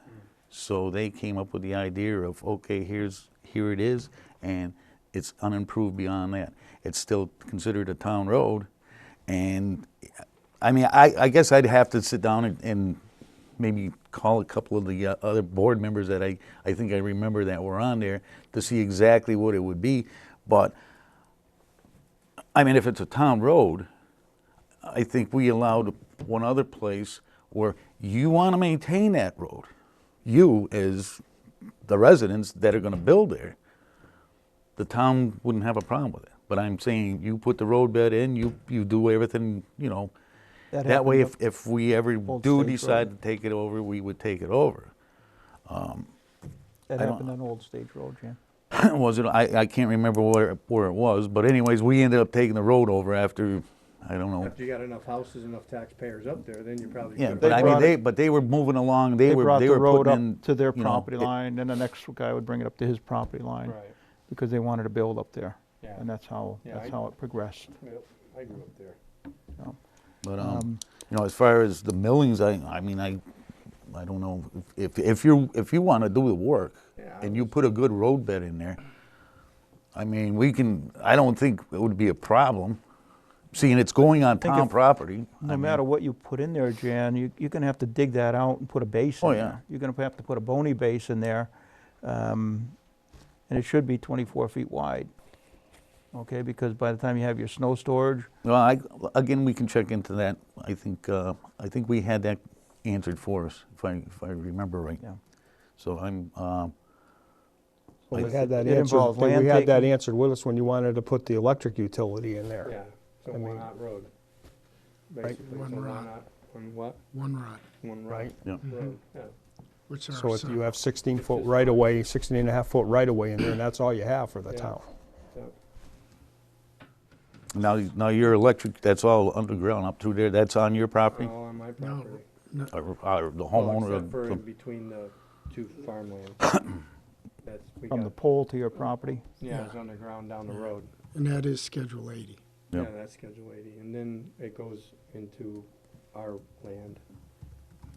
So they came up with the idea of, okay, here's, here it is, and it's unimproved beyond that. It's still considered a town road, and, I mean, I, I guess I'd have to sit down and, and maybe call a couple of the uh, other board members that I, I think I remember that were on there to see exactly what it would be, but, I mean, if it's a town road, I think we allowed one other place where you want to maintain that road. You, as the residents that are going to build there, the town wouldn't have a problem with it. But I'm saying you put the roadbed in, you, you do everything, you know. That That way, if, happened if we ever Old do States decide to Road. take it over, we would take it over. That I don't- happened on Old Stage Road, Jim. was it? I, I can't remember where, where it was, but anyways, we ended up taking the road over after, I don't know. after you got enough houses, enough taxpayers up there, then you probably. Yeah, could- but I mean, brought they, but they were moving along, they They were, brought they the were road putting up in. to their you know, property it- line, then the next guy would bring it up to his property line. Right, Because they wanted to build up there. Yeah. And that's how, Yeah, that's I- how it progressed. Yep, I grew up there. so. But, um, you know, as far as the millings, I, I mean, I, I don't know, if, if you, if you wanna do the work, Yeah, I and you put a good roadbed in there, I mean, we can, I don't think it would be a problem, seeing it's going on think town if- property. I No mean, matter what you put in there, Jan, you, you're gonna have to dig that out and put a base in Oh, there. yeah. You're gonna have to put a bony base in there, um, and it should be twenty-four feet wide. Okay, because by the time you have your snow storage, Well, I, again, we can check into that, I think, uh, I think we had that answered for us, if I, if I remember right. Yeah. So I'm, um, Well, we had that It answered, involves land we had that taking- answered with us when you wanted to put the electric utility in there. Yeah, so I one mean- hot road. Basically, One so one rod. hot, one what? One rod, One Right. right yeah. road, yeah. which So are if you some, have 16-foot right-of-way, 16 and a half foot right-of-way in there, and that's all you have for the Yeah. town. so- Now, now your electric, that's all underground up through there, that's on your property? All on my no, property. no, Or, or the Well, homeowner? Except of for the- in between the two farmlands. That's, we from the got, pole to your property, yeah, it's underground down the road. and that is Schedule 80. Yeah. Yeah, that's Schedule 80, and then it goes into our land.